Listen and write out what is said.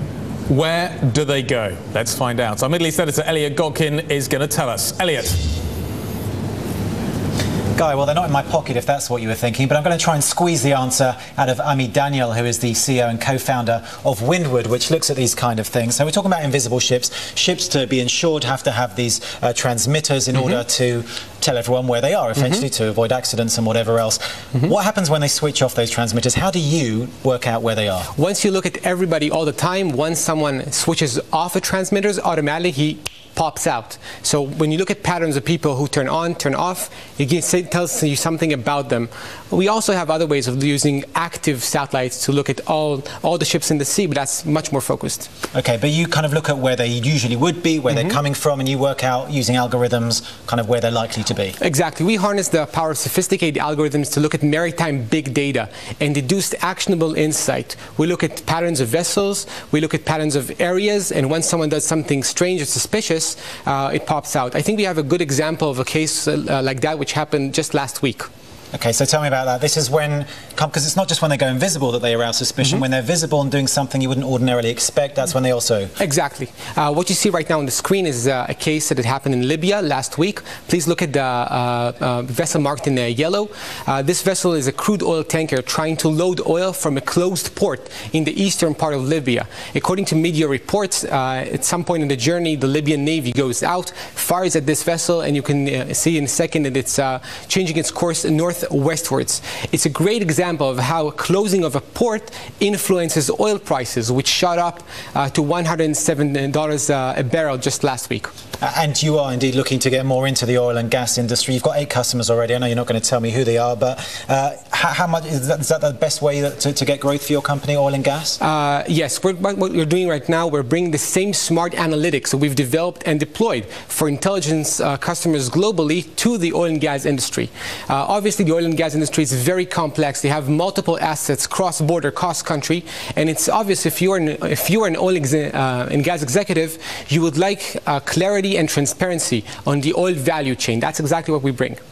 Where do they go? Let's find out. Our Middle East editor Elliot Gotkine is going to tell us. Elliot. Guy, well, they're not in my pocket if that's what you were thinking, but I'm going to try and squeeze the answer out of Ami Daniel, who is the CEO and co-founder of Windward, which looks at these kind of things. So we're talking about invisible ships. Ships to be insured have to have these uh, transmitters in mm -hmm. order to tell everyone where they are, essentially, mm -hmm. to avoid accidents and whatever else. Mm -hmm. What happens when they switch off those transmitters? How do you work out where they are? Once you look at everybody all the time, once someone switches off the transmitters, automatically he pops out. So when you look at patterns of people who turn on, turn off, it tells you something about them. We also have other ways of using active satellites to look at all, all the ships in the sea, but that's much more focused. Okay, but you kind of look at where they usually would be, where mm -hmm. they're mm-hmm. coming from, and you work out using algorithms kind of where they're likely to be. Exactly. We harness the power of sophisticated algorithms to look at maritime big data and deduce actionable insight. We look at patterns of vessels, we look at patterns of areas, and when someone does something strange or suspicious, uh, it pops out. I think we have a good example of a case uh, like that which happened just last week. Okay, so tell me about that. This is when, because it's not just when they go invisible that they arouse suspicion. Mm -hmm. When they're visible and doing something you wouldn't ordinarily expect, that's when they also... Exactly. Uh, what you see right now on the screen is uh, a case that had happened in Libya last week. Please look at the uh, uh vessel marked in yellow. Uh, this vessel is a crude oil tanker trying to load oil from a closed port in the eastern part of Libya. According to media reports, uh, at some point in the journey, the Libyan Navy goes out, fires at this vessel, and you can see in a second that it's changing its course north north westwards. It's a great example of how closing of a port influences oil prices, which shot up uh, to $107 uh, a barrel just last week. Uh, and you are indeed looking to get more into the oil and gas industry. You've got eight customers already. I know you're not going to tell me who they are, but uh, how, how, much is that, is that the best way to, to, get growth for your company, oil and gas? Uh, yes. We're, what we're doing right now, we're bringing the same smart analytics that we've developed and deployed for intelligence uh, customers globally to the oil and gas industry. Uh, obviously, the oil and gas industry is very complex. They have multiple assets cross-border, cross-country, and it's obvious if you're an, if you're an oil uh, and gas executive, you would like clarity and transparency on the oil value chain. That's exactly what we bring.